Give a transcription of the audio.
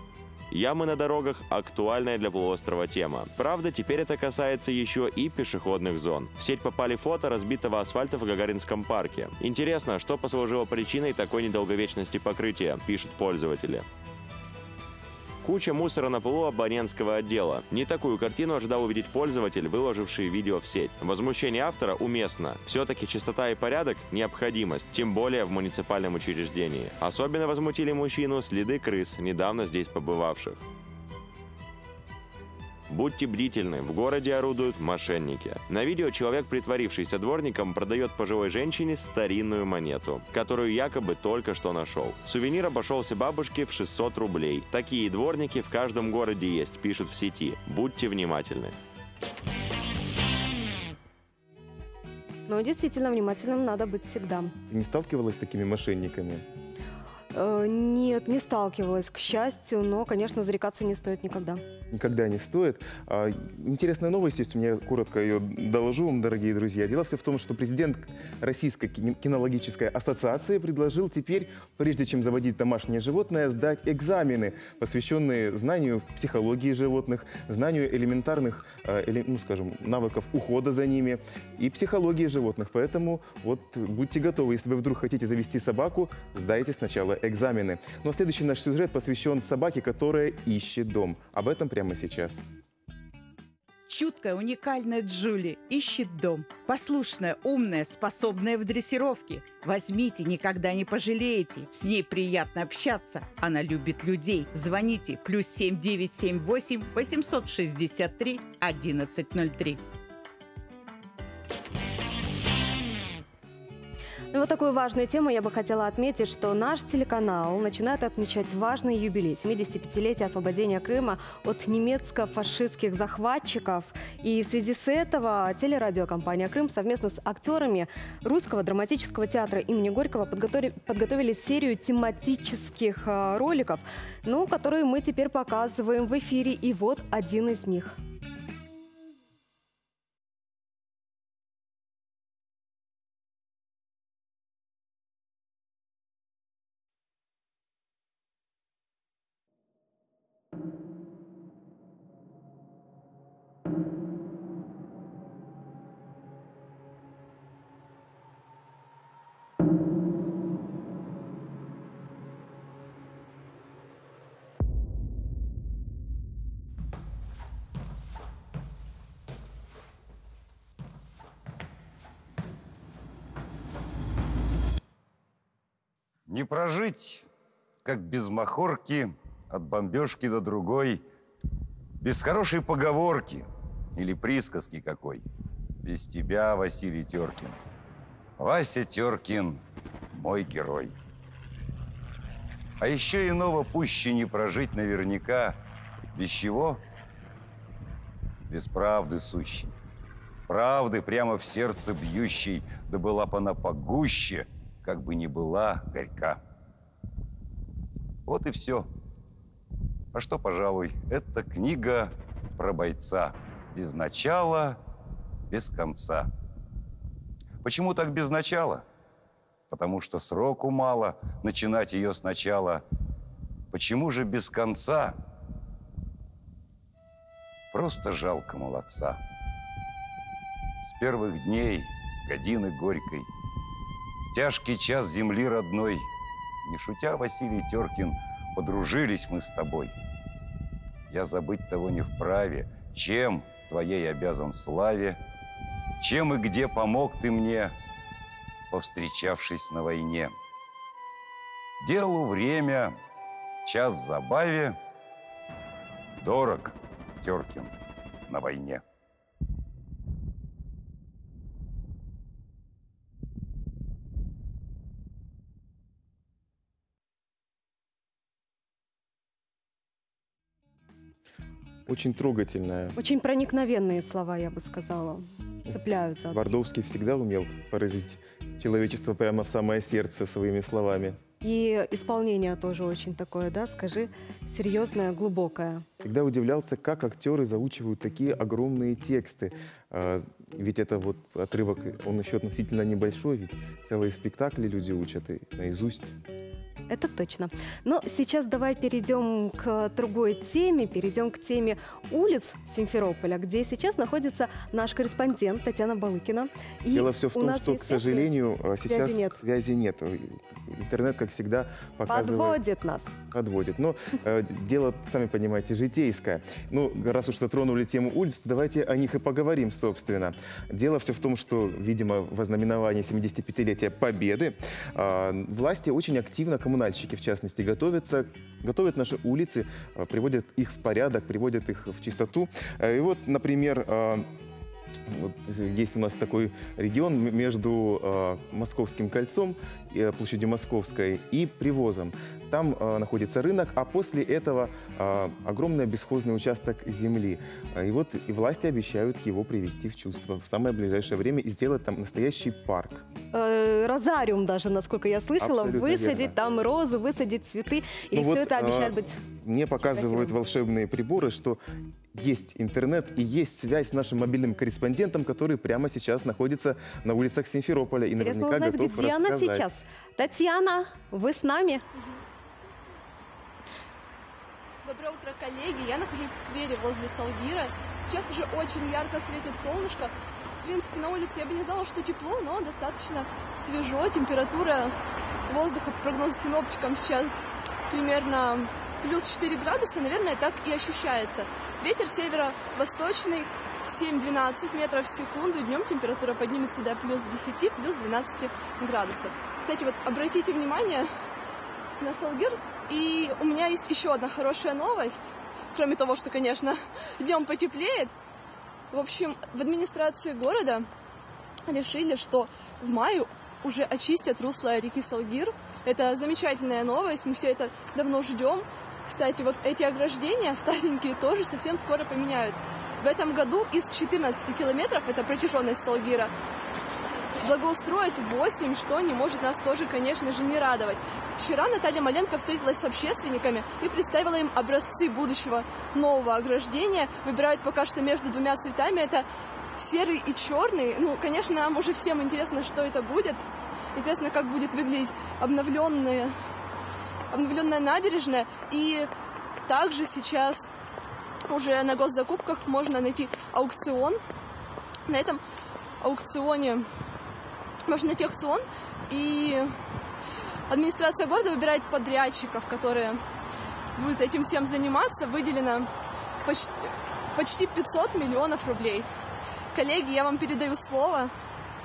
Ямы на дорогах – актуальная для полуострова тема. Правда, теперь это касается еще и пешеходных зон. В сеть попали фото разбитого асфальта в Гагаринском парке. Интересно, что послужило причиной такой недолговечности покрытия, пишут пользователи. Куча мусора на полу абонентского отдела. Не такую картину ожидал увидеть пользователь, выложивший видео в сеть. Возмущение автора уместно. Все-таки чистота и порядок – необходимость, тем более в муниципальном учреждении. Особенно возмутили мужчину следы крыс, недавно здесь побывавших. Будьте бдительны, в городе орудуют мошенники. На видео человек, притворившийся дворником, продает пожилой женщине старинную монету, которую якобы только что нашел. Сувенир обошелся бабушке в 600 рублей. Такие дворники в каждом городе есть, пишут в сети. Будьте внимательны. Но действительно, внимательным надо быть всегда. Ты не сталкивалась с такими мошенниками? Э, Нет, не сталкивалась, к счастью, но, конечно, зарекаться не стоит никогда. никогда не стоит. А, Интересная новость есть, у меня коротко ее доложу вам, дорогие друзья. Дело все в том, что президент Российской кино- кинологической ассоциации предложил теперь, прежде чем заводить домашнее животное, сдать экзамены, посвященные знанию психологии животных, знанию элементарных, э, ну, скажем, навыков ухода за ними и психологии животных. Поэтому вот будьте готовы, если вы вдруг хотите завести собаку, сдайте сначала экзамены. Ну а следующий наш сюжет посвящен собаке, которая ищет дом. Об этом прямо сейчас. Чуткая, уникальная Джули ищет дом. Послушная, умная, способная в дрессировке. Возьмите, никогда не пожалеете. С ней приятно общаться. Она любит людей. Звоните плюс 7978 863 1103. Ну, вот такую важную тему я бы хотела отметить, что наш телеканал начинает отмечать важный юбилей 75-летия освобождения Крыма от немецко-фашистских захватчиков. И в связи с этого телерадиокомпания «Крым» совместно с актерами Русского драматического театра имени Горького подготовили, подготовили серию тематических э, роликов, ну, которые мы теперь показываем в эфире. И вот один из них. Прожить, как без махорки, от бомбежки до другой, без хорошей поговорки или присказки какой. Без тебя, Василий Теркин. Вася Теркин – мой герой. А еще иного пуще не прожить наверняка. Без чего? Без правды сущей. Правды прямо в сердце бьющей, да была б она погуще, как бы ни была горька. Вот и все. А что, пожалуй, это книга про бойца. Без начала, без конца. Почему так без начала? Потому что сроку мало начинать ее сначала. Почему же без конца? Просто жалко молодца. С первых дней годины горькой, тяжкий час земли родной, не шутя, Василий Теркин, подружились мы с тобой. Я забыть того не вправе, чем твоей обязан славе, чем и где помог ты мне, повстречавшись на войне. Делу время, час забаве, дорог Теркин на войне. Очень трогательная. Очень проникновенные слова, я бы сказала. Цепляют за Твардовский всегда умел поразить человечество прямо в самое сердце своими словами. И исполнение тоже очень такое, да, скажи, серьезное, глубокое. Всегда удивлялся, как актеры заучивают такие огромные тексты. Ведь это вот отрывок, он еще относительно небольшой, ведь целые спектакли люди учат и наизусть. Это точно. Но сейчас давай перейдем к другой теме, перейдем к теме улиц Симферополя, где сейчас находится наш корреспондент Татьяна Балыкина. И Дело все в том, что, к сожалению, а, сейчас Связи нет. связи нет. Интернет, как всегда, показывает... Подводит нас. подводит. Но э, дело, сами понимаете, житейское. Ну, раз уж затронули тему улиц, давайте о них и поговорим, собственно. Дело все в том, что, видимо, в ознаменовании 75-летия Победы э, власти очень активно, коммунальщики в частности, готовятся, готовят наши улицы, э, приводят их в порядок, приводят их в чистоту. Э, и вот, например, э, вот есть у нас такой регион между э, Московским кольцом, э, площадью Московской и Привозом. Там э, находится рынок, а после этого э, огромный бесхозный участок земли. Э, И вот и власти обещают его привести в чувство в самое ближайшее время и сделать там настоящий парк. Э, розариум даже, насколько я слышала, Абсолютно высадить верно. там розы, высадить цветы. И Ну все вот, это обещает а, быть Мне показывают волшебные приборы, что есть интернет и есть связь с нашим мобильным корреспондентом, который прямо сейчас находится на улицах Симферополя и Интересно наверняка узнать, готов где она рассказать. сейчас. Татьяна, вы с нами? Доброе утро, коллеги. Я нахожусь в сквере возле Салгира. Сейчас уже очень ярко светит солнышко. В принципе, на улице я бы не сказала, что тепло, но достаточно свежо. Температура воздуха по прогнозу синоптикам сейчас примерно плюс 4 градуса. Наверное, так и ощущается. Ветер северо-восточный 7-12 метров в секунду. Днем температура поднимется до плюс 10, плюс 12 градусов. Кстати, вот обратите внимание, на Салгир. И у меня есть еще одна хорошая новость. Кроме того, что, конечно, днем потеплеет. В общем, в администрации города решили, что в мае уже очистят русло реки Салгир. Это замечательная новость, мы все это давно ждем. Кстати, вот эти ограждения старенькие тоже совсем скоро поменяют. В этом году из 14 километров, это протяженность Салгира, благоустроит 8, что не может нас тоже, конечно же, не радовать. Вчера Наталья Маленко встретилась с общественниками и представила им образцы будущего нового ограждения. Выбирают пока что между двумя цветами. Это серый и черный. Ну, конечно, нам уже всем интересно, что это будет. Интересно, как будет выглядеть обновленная, обновленная набережная. И также сейчас уже на госзакупках можно найти аукцион. На этом аукционе можно найти аукцион, и администрация города выбирает подрядчиков, которые будут этим всем заниматься. Выделено почти, почти 500 миллионов рублей. Коллеги, я вам передаю слово.